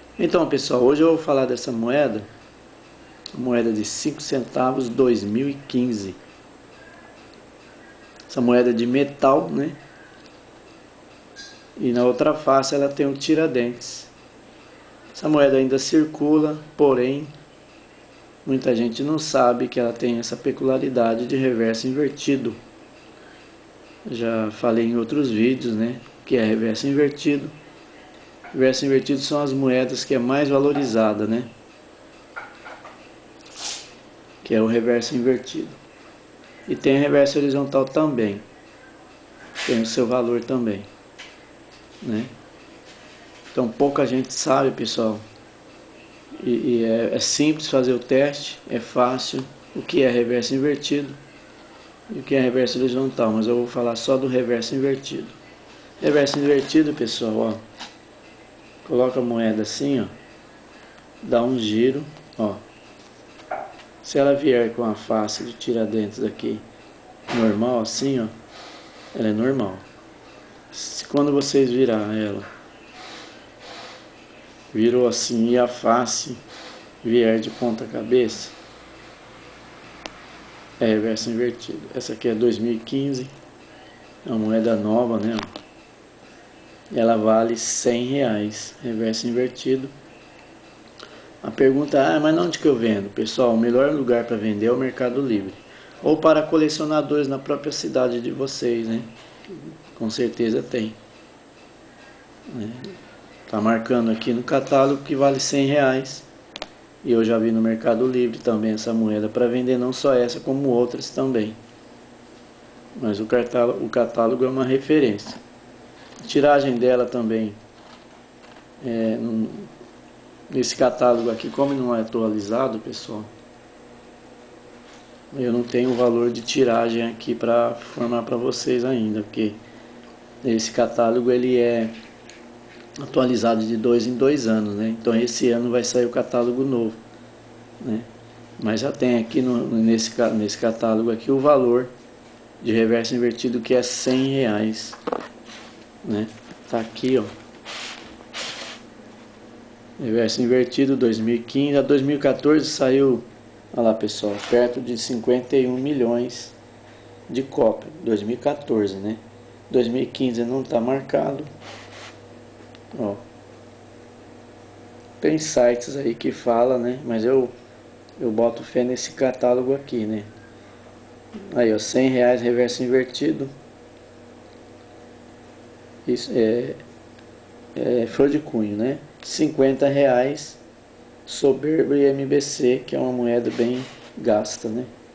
Então pessoal, hoje eu vou falar dessa moeda, moeda de 5 centavos 2015. Essa moeda de metal, né? E na outra face ela tem um tiradentes. Essa moeda ainda circula, porém muita gente não sabe que ela tem essa peculiaridade de reverso invertido. Já falei em outros vídeos, né? Que é reverso invertido. Reverso invertido são as moedas que é mais valorizada, né? Que é o reverso invertido. E tem reverso horizontal também. Tem o seu valor também, né? Então pouca gente sabe, pessoal. E, e é, é simples fazer o teste, é fácil. O que é reverso invertido e o que é reverso horizontal, mas eu vou falar só do reverso invertido. Reverso invertido, pessoal, ó. Coloca a moeda assim, ó. Dá um giro, ó. Se ela vier com a face de tiradentes aqui normal, assim, ó. Ela é normal. Se quando vocês virar ela, virou assim e a face vier de ponta cabeça, é reverso invertido. Essa aqui é 2015. É uma moeda nova, né? Ela vale 100 reais, reverso invertido. A pergunta é, ah, mas onde que eu vendo? Pessoal, o melhor lugar para vender é o Mercado Livre. Ou para colecionadores na própria cidade de vocês, né? Com certeza tem. Né? Tá marcando aqui no catálogo que vale 100 reais. E eu já vi no Mercado Livre também essa moeda para vender, não só essa, como outras também. Mas o catálogo, o catálogo é uma referência tiragem dela também é, nesse catálogo aqui, como não é atualizado, pessoal, eu não tenho o valor de tiragem aqui para formar para vocês ainda, porque esse catálogo ele é atualizado de dois em dois anos, né? Então esse ano vai sair o catálogo novo, né? Mas já tem aqui no, nesse, nesse catálogo aqui o valor de reverso invertido que é 100 reais né? Tá aqui, ó. Reverso invertido 2015 a 2014 saiu, olha lá pessoal, perto de 51 milhões de cópia. 2014, né? 2015 não está marcado. Ó. Tem sites aí que fala, né? Mas eu eu boto fé nesse catálogo aqui, né? Aí, ó, 100 reais reverso invertido. Isso é, é flor de cunho, né? 50 reais soberbo e MBC, que é uma moeda bem gasta, né?